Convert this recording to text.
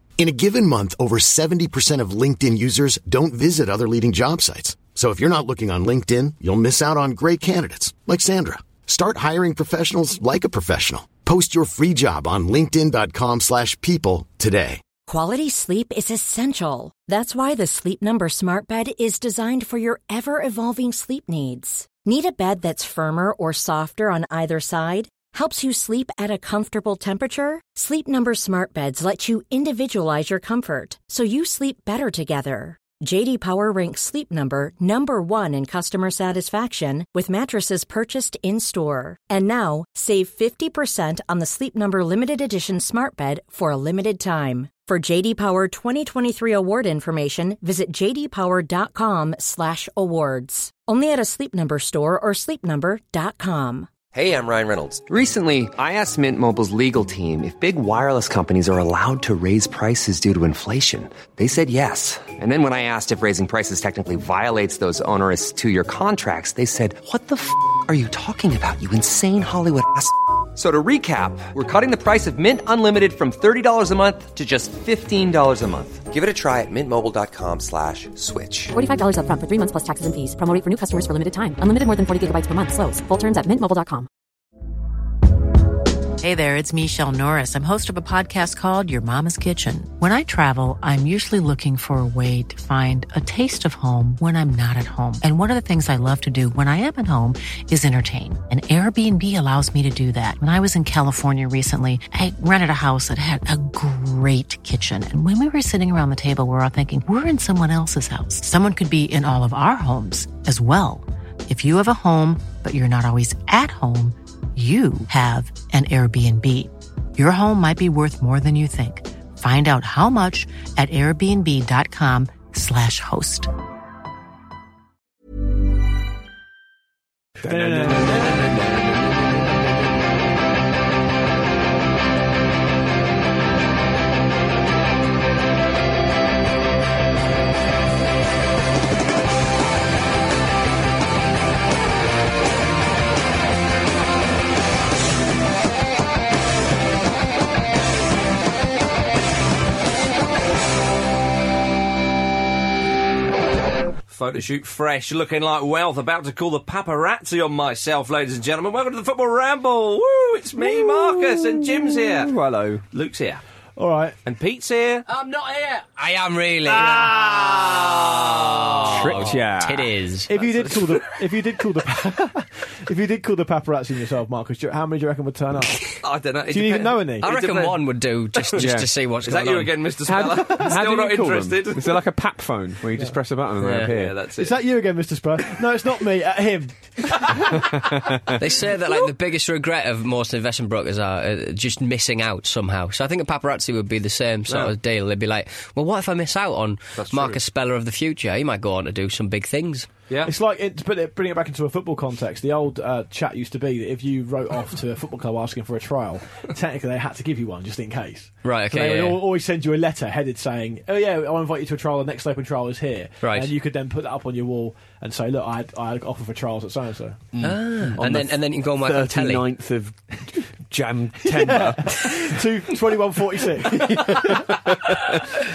In a given month, over 70% of LinkedIn users don't visit other leading job sites. So if you're not looking on LinkedIn, you'll miss out on great candidates like Sandra. Start hiring professionals like a professional. Post your free job on linkedin.com slash people today. Quality sleep is essential. That's why the Sleep Number smart bed is designed for your ever-evolving sleep needs. Need a bed that's firmer or softer on either side? Helps you sleep at a comfortable temperature? Sleep Number smart beds let you individualize your comfort so you sleep better together. JD Power ranks Sleep Number number 1 in customer satisfaction with mattresses purchased in-store. And now, save 50% on the Sleep Number limited edition smart bed for a limited time. For JD Power 2023 award information, visit jdpower.com/awards. Only at a Sleep Number store or sleepnumber.com. Hey, I'm Ryan Reynolds. Recently, I asked Mint Mobile's legal team if big wireless companies are allowed to raise prices due to inflation. They said yes. And then when I asked if raising prices technically violates those onerous 2-year contracts, they said, "What the f*** are you talking about? You insane Hollywood ass." So to recap, we're cutting the price of Mint Unlimited from $30 a month to just $15 a month. Give it a try at mintmobile.com slash switch. $45 upfront for three months plus taxes and fees. Promoting for new customers for limited time. Unlimited more than 40 gigabytes per month. Slows. Full terms at mintmobile.com. Hey there, it's Michelle Norris. I'm host of a podcast called Your Mama's Kitchen. When I travel, I'm usually looking for a way to find a taste of home when I'm not at home. And one of the things I love to do when I am at home is entertain. And Airbnb allows me to do that. When I was in California recently, I rented a house that had a great kitchen. And when we were sitting around the table, we're all thinking, we're in someone else's house. Someone could be in all of our homes as well. If you have a home, but you're not always at home, you have an Airbnb. Your home might be worth more than you think. Find out how much at airbnb.com/slash host. Photo shoot fresh, looking like wealth, about to call the paparazzi on myself, ladies and gentlemen. Welcome to the Football Ramble. Woo, it's me, Marcus, and Jim's here. Hello. Luke's here. All right. And Pete's here. I'm not here. Ah. I am really. Ah. Oh. Tricked ya. Oh, Titties. If you did call the if you did call the pa- if you did call the paparazzi yourself, Marcus, do you- how many do you reckon would turn up? I don't know. Do you even know any? I It reckon depends. one would do just, just Yeah. to see what's Is going that you on. again, Mr. How, Speller? how do Still you not call interested. Them? Is there like a pap phone where you just press a button and Yeah. they appear? yeah, that's Is it. that you again, Mr. Spur? No, it's not me. At him. They say that like the biggest regret of most investment brokers are uh, just missing out somehow. So I think a paparazzi would be the same sort Yeah. of deal. They'd be like, "Well, what if I miss out on Marcus Speller of the future? He might go on to do some big things." Yeah. It's like it, to put it, bring it back into a football context. The old uh, chat used to be that if you wrote off to a football club asking for a trial, technically they had to give you one just in case. Right, So okay, they yeah, would yeah. al- always send you a letter headed saying, "Oh yeah, I'll invite you to a trial. The next open trial is here." Right. And you could then put that up on your wall and say, "Look, I had, I had an offer for trials at so and so." and then and then you can go on Michael Telly. 39th of Jam Tender. Two twenty one forty six.